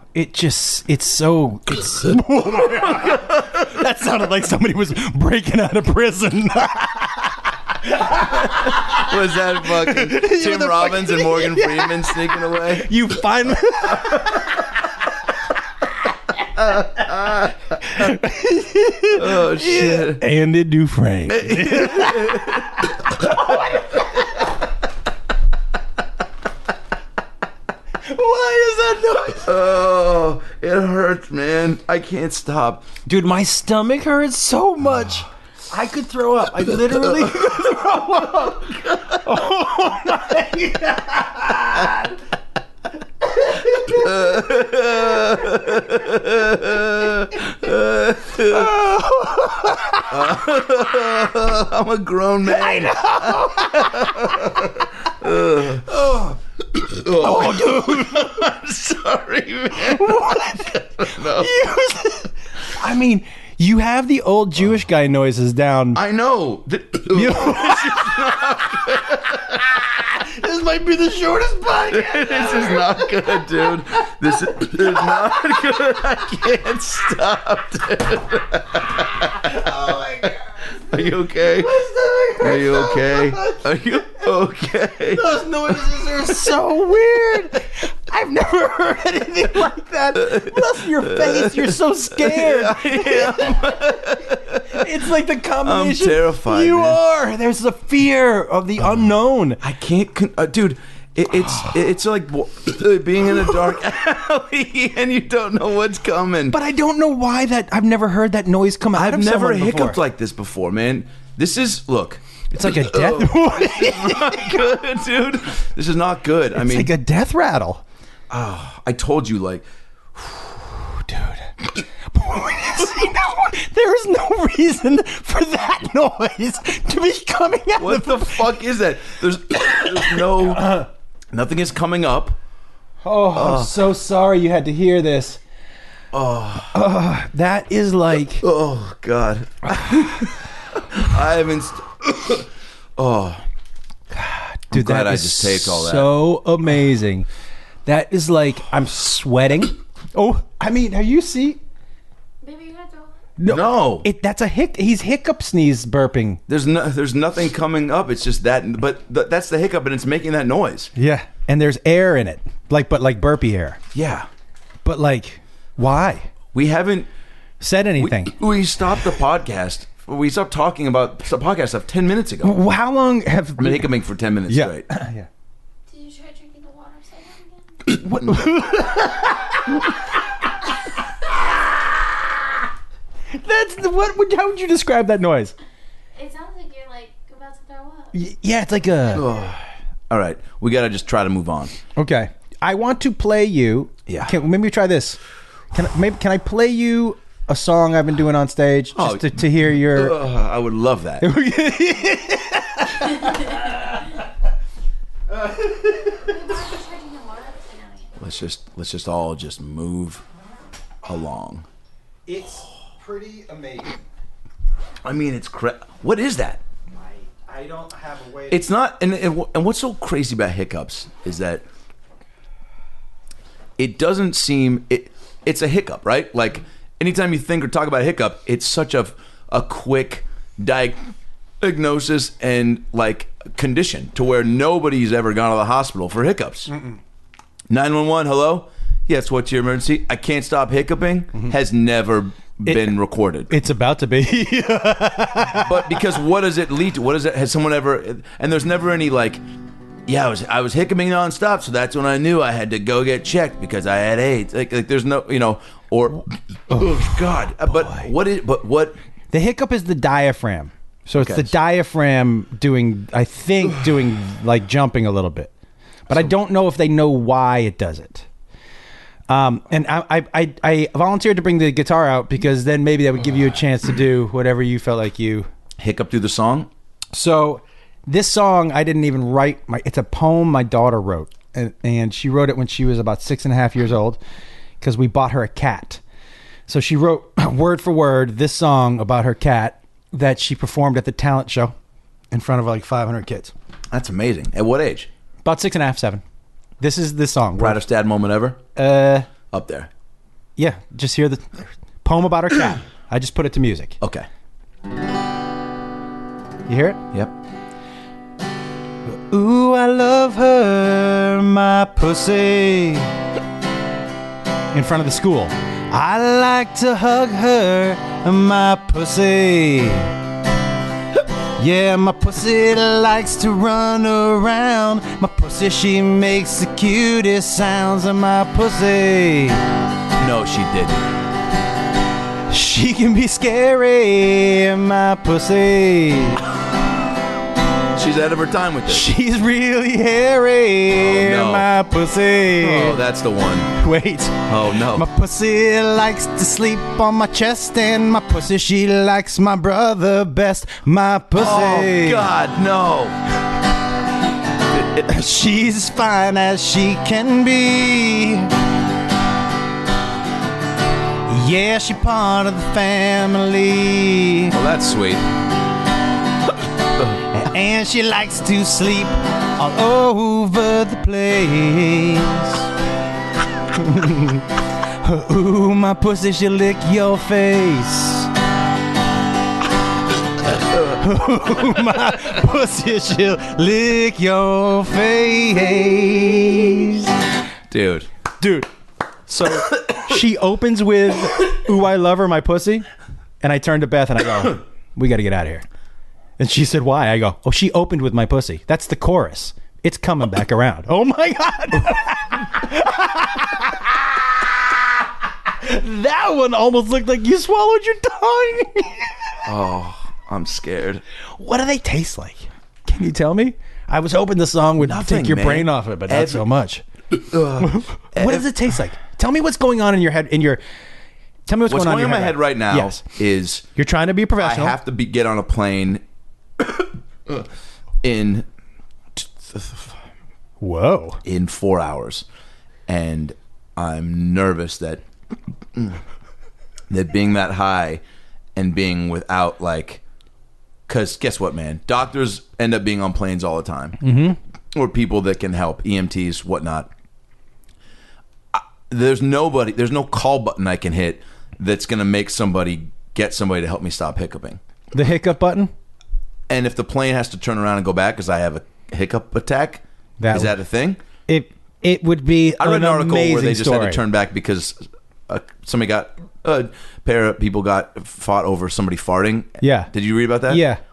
It just—it's so. It's, that sounded like somebody was breaking out of prison. Was that fucking Tim the Robbins fucking- and Morgan Freeman sneaking away? you finally. Oh shit. Andy Dufresne. Why is that noise? Oh, it hurts, man. I can't stop. Dude, my stomach hurts so much. I could throw up. I literally could throw I'm a grown man. I know. oh. dude. I'm sorry, man. up. I mean, you have the old Jewish guy noises down. I know. Th- this might be the shortest podcast. this is not good, dude. This is, this is not good. I can't stop, dude. oh my god. I you okay? Are you okay? Are you okay? Those noises are so weird. I've never heard anything like that. Plus your face, you're so scared. It's like the combination. terrified, You man. Oh. are. There's a fear of the unknown. I can't, con- uh, dude. It, it's it's like w- uh, being in a dark alley and you don't know what's coming. But I don't know why that. I've never heard that noise come out. I've of never someone before. hiccuped like this before, man. This is look. Oh. It's like a death. good, dude. This is not good. I It's mean, like a death rattle. I told you, like, Oh, dude. You know, there is no reason for that noise to be coming out what of the fuck is that? There's, there's no, nothing is coming up. Oh, I'm so sorry you had to hear this. Oh, that is like Oh God, I haven't. St- oh, dude. glad that I is just taped all that. So amazing. That is like I'm sweating. Oh, I mean, have you see? Baby, you gotta throw up. no, It that's a hic. He's hiccup sneeze burping. there's no, there's nothing coming up. It's just that, but th- that's the hiccup, and it's making that noise. Yeah, and there's air in it, like but like burpy air. Yeah, But like, why we haven't. said We, anything? we stopped the podcast. We stopped talking about the podcast stuff ten minutes ago. Wh- How long have I've been hiccuping for ten minutes Yeah. straight. yeah. Did you try drinking the water upside down again? That's the, what would how would you describe that noise? It sounds like you're like about to throw up. Y- yeah, it's like a All right, we gotta just try to move on. okay. I want to play you. Yeah. Can, maybe try this. Can I, maybe can I play you a song I've been doing on stage just Oh. to, to hear your? Ugh, I would love that. Why are you try drinking the water upside down again? let's just let's just all just move along. It's pretty amazing. I mean, it's cra- what is that? I don't have a way. It's not, and, and wh- and what's so crazy about hiccups is that it doesn't seem it. It's a hiccup, right? Like anytime you think or talk about a hiccup, it's such a a quick diagnosis and like condition to where nobody's ever gone to the hospital for hiccups. Nine one one, hello. Yes, what's your emergency? I can't stop hiccuping. Has never been recorded. it's about to be. But because what does it lead to? What is it? Has someone ever? And there's never any like, yeah, I was I was hiccuping nonstop, so that's when I knew I had to go get checked because I had AIDS. Like, like there's no, you know, or oh God. Uh, But what is? But what? the hiccup is the diaphragm. So it's Okay. the diaphragm doing. I think doing like jumping a little bit, but I don't know if they know why it does it. Um, and I, I, I, I volunteered to bring the guitar out because then maybe that would give you a chance to do whatever you felt like you. Hiccup through the song. So this song I didn't even write. My it's a poem my daughter wrote, and, and she wrote it when she was about six and a half years old because we bought her a cat. So she wrote word for word this song about her cat that she performed at the talent show in front of like 500 kids, That's amazing. At what age? about six and a half, seven. This is the song. Proudest dad moment ever. Uh, Up there. yeah, just hear the poem about her cat. I just put it to music. Okay. You hear it? Yep. Ooh, I love her, my pussy. In front of the school. I like to hug her, my pussy. Yeah, my pussy likes to run around. My pussy, she makes the cutest sounds of my pussy. No, she didn't. She can be scary, my pussy. She's out of her time with this. She's really hairy, Oh, no. my pussy. Oh, that's the one. Wait. Oh My no. pussy likes to sleep on my chest, and my pussy, she likes my brother best. My pussy. Oh God, no. She's fine as she can be. Yeah, she part of the family. Well, that's sweet. And she likes to sleep all over the place. Ooh, my pussy, she lick your face. my pussy she'll lick your face. Dude. Dude, so she opens with, Ooh, I love her, my pussy. And I turn to Beth and I go, We got to get out of here. And she said, Why? I go, Oh, she opened with my pussy. That's the chorus. It's coming back around. Oh my God. that one almost looked like you swallowed your tongue. Oh, I'm scared. what do they taste like? Can you tell me? I was hoping the song would Nothing, take your man. brain off it, but not so Every- much. what does it taste like? Tell me what's going on in your head. In your, tell me what's, What's going, going on in on my head right now Yes, is you're trying to be a I professional. have to be, get on a plane in Whoa, in four hours, and I'm nervous that that being that high and being without like, because guess what, man? Doctors end up being on planes all the time, mm-hmm. or people that can help, EMTs, whatnot. I- There's nobody. There's no call button I can hit that's gonna make somebody get somebody to help me stop hiccuping. the hiccup button. And if the plane has to turn around and go back because I have a hiccup attack, That- is that a thing? It it would be. I read an article amazing where they just story. had to turn back because uh, somebody got a pair of people got fought over somebody farting. Yeah. Did you read about that? Yeah.